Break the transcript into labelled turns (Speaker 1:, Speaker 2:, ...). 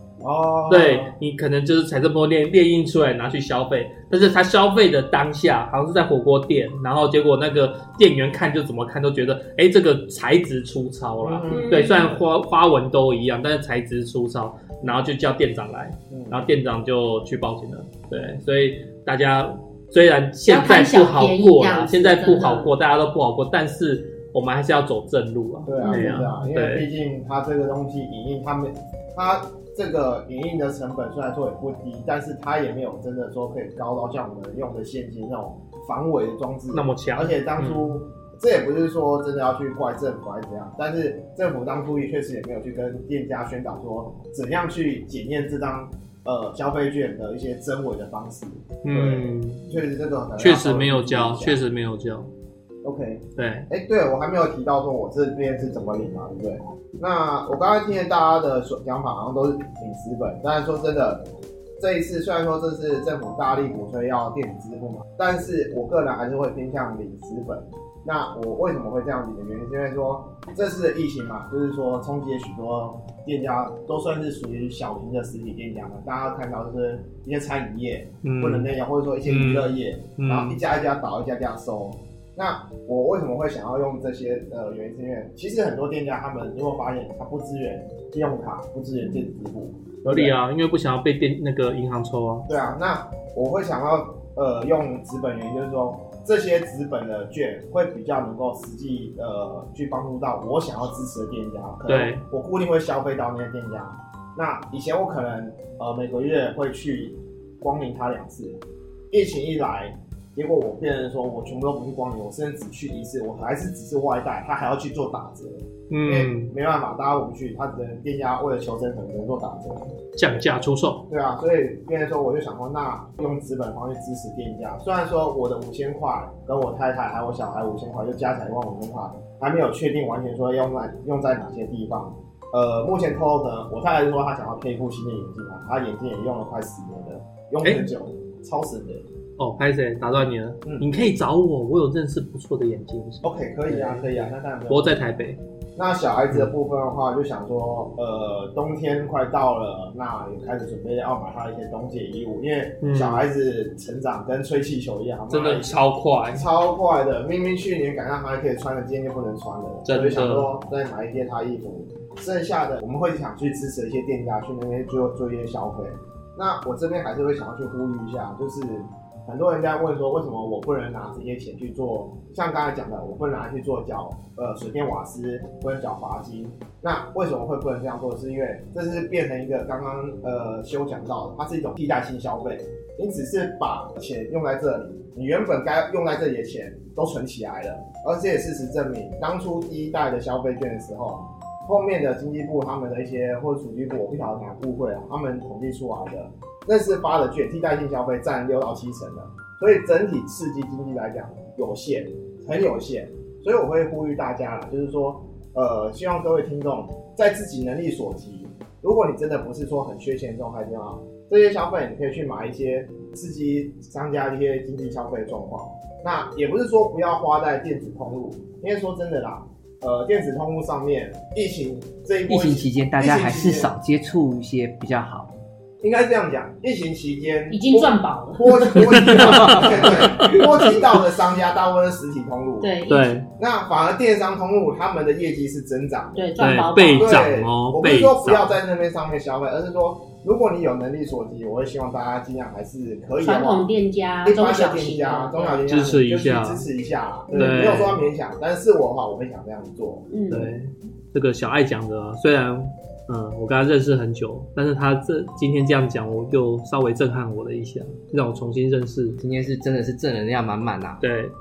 Speaker 1: 哦，
Speaker 2: 对你可能就是彩色喷墨列列印出来拿去消费，但是他消费的当下好像是在火锅店，然后结果那个店员看就怎么看都觉得，哎，这个材质粗糙啦，
Speaker 1: 嗯
Speaker 2: 对，虽然花花纹都一样，但是材质粗糙，然后就叫店长来，
Speaker 1: 嗯
Speaker 2: 然后店长就去报警了。对，所以大家虽然现
Speaker 3: 不要
Speaker 2: 在
Speaker 3: 贪小
Speaker 2: 不好
Speaker 3: 便宜
Speaker 2: 过
Speaker 3: 这
Speaker 2: 啦，
Speaker 3: 样子
Speaker 2: 现在不好
Speaker 3: 真的
Speaker 2: 过，大家都不好过，但是我们还是要走正路啊。
Speaker 1: 对啊，
Speaker 2: 对
Speaker 1: 对
Speaker 2: 啊
Speaker 1: 啊，因为
Speaker 2: 对
Speaker 1: 毕竟它这个东西影印，他们它这个影印的成本虽然说也不低，但是它也没有真的说可以高到像我们用的现金那种防伪的装置
Speaker 2: 那么强
Speaker 1: 而，且当初、
Speaker 2: 嗯
Speaker 1: 这也不是说真的要去怪政府还是怎样，但是政府当初也确实也没有去跟店家宣导说怎样去检验这张呃消费券的一些真伪的方式，
Speaker 2: 嗯，
Speaker 1: 确实这个可能要
Speaker 2: 确实没有
Speaker 1: 稍
Speaker 2: 交，
Speaker 1: 微注意
Speaker 2: 确
Speaker 1: 一下。
Speaker 2: 实没有交。
Speaker 1: OK，
Speaker 2: 对，
Speaker 1: 哎，对我还没有提到说我这边是怎么领嘛，对不对？那我刚才听了大家的所讲法，好像都是领十本，但是说真的，这一次虽然说这是政府大力鼓吹要电子支付嘛，但是我个人还是会偏向领十本。那我为什么会这样子的原因，是因为说这次的疫情嘛，就是说冲击了许多店家，都算是属于小型的实体店家嘛。大家看到就是一些餐饮业不能
Speaker 2: 嗯
Speaker 1: 内销，或者说一些娱乐业，然后一
Speaker 2: 嗯
Speaker 1: 家一家倒，一家一家收。那我为什么会想要用这些？呃，原因是因为其实很多店家他们如果发现他不支援信用卡，不支援电子支付，
Speaker 2: 合理啊，因为不想要被电那个银行抽啊。
Speaker 1: 对啊，那我会想要呃用纸本原因就是说，这些纸本的券会比较能够实际呃去帮助到我想要支持的店家，可能
Speaker 2: 对
Speaker 1: 我固定会消费到那些店家。那以前我可能呃每个月会去光临他两次，疫情一来，结果我变成说我全部都不去光临，我甚至只去一次，我还是只是外带，他还要去做打折，因为
Speaker 2: 嗯，
Speaker 1: 没办法，大家不去，他只能店家为了求生存只能做打折。
Speaker 2: 降价出售。
Speaker 1: 对啊，所以变成说，我就想说，那用资本方去支持店家。虽然说我的五千块跟我太太还有我小孩五千块，就加起来一万五千块，还没有确定完全说用在用在哪些地方。呃，目前 Coco 呢，我太太说她想要配一副新的眼镜啊，她眼镜也用了快十年了，用很久，超神的。
Speaker 2: 哦，拍谁打断你了？
Speaker 1: 嗯
Speaker 2: 你可以找我，我有认识不错的眼镜师，
Speaker 1: OK，可以啊，可以啊，那当然没有
Speaker 2: 我在台北。
Speaker 1: 那小孩子的部分的话，就想说，呃，冬天快到了，那也开始准备要买他一些冬季衣物，因为小孩子成长跟吹气球一样，
Speaker 2: 嗯真
Speaker 1: 妈
Speaker 2: 的超快，
Speaker 1: 超快的。明明去年赶上他可以穿的，今天就不能穿了，
Speaker 2: 真
Speaker 1: 所
Speaker 2: 的
Speaker 1: 以想说再买一些他衣服。剩下的我们会想去支持一些店家去那边做做一些消费。那我这边还是会想要去呼吁一下，就是很多人在问说，为什么我不能拿这些钱去做？像刚才讲的，我不能拿去做缴呃水电瓦斯，不能缴罚金。那为什么会不能这样做？是因为这是变成一个刚刚呃修讲到的，它是一种替代性消费。你只是把钱用在这里，你原本该用在这里的钱都存起来了，而且事实证明，当初第一代的消费券的时候，后面的经济部他们的一些或者主计部，我不晓得哪部会啊，他们统计出来的那是发的券替代性消费占六到七成的，所以整体刺激经济来讲有限，很有限。所以我会呼吁大家啦，就是说，呃，希望各位听众在自己能力所及，如果你真的不是说很缺钱的状态下，这些消费你可以去买一些刺激商家一些经济消费的状况。那也不是说不要花在电子通路，因为说真的啦，呃，电子通路上面疫情这一波
Speaker 4: 疫情期间大家还是
Speaker 1: 疫情期间
Speaker 4: 少接触一些比较好。
Speaker 1: 应该这样讲，疫情期间
Speaker 3: 已经赚饱了。
Speaker 1: 波波及到对对波及到的商家大部分是实体通路，，
Speaker 3: 对
Speaker 2: 对
Speaker 1: 那反而电商通路他们的业绩是增长的。
Speaker 3: 对，赚饱
Speaker 2: 对，
Speaker 3: 饱。
Speaker 2: 倍涨
Speaker 1: 对，
Speaker 2: 哦
Speaker 1: 我，不是
Speaker 2: 倍
Speaker 1: 说不要
Speaker 2: 涨。
Speaker 1: 在那边上面消费，而是说如果你有能力所及，我会希望大家尽量还是可以的话
Speaker 3: 传统店家、
Speaker 1: 一
Speaker 3: 中
Speaker 1: 般的
Speaker 3: 小
Speaker 1: 店
Speaker 3: 型
Speaker 1: 家、
Speaker 3: 的
Speaker 1: 中小型
Speaker 2: 支持一下
Speaker 1: 就去支持一下啦。对，
Speaker 2: 对
Speaker 1: 没有说要勉强，但是我的话，我会想这样做。
Speaker 3: 嗯，
Speaker 2: 对，这个小爱讲的，啊虽然嗯，我跟他认识很久，但是他这今天这样讲，我又稍微震撼我了一下，让我重新认识。
Speaker 4: 今天是真的是正能量满满啊呐、
Speaker 2: 对，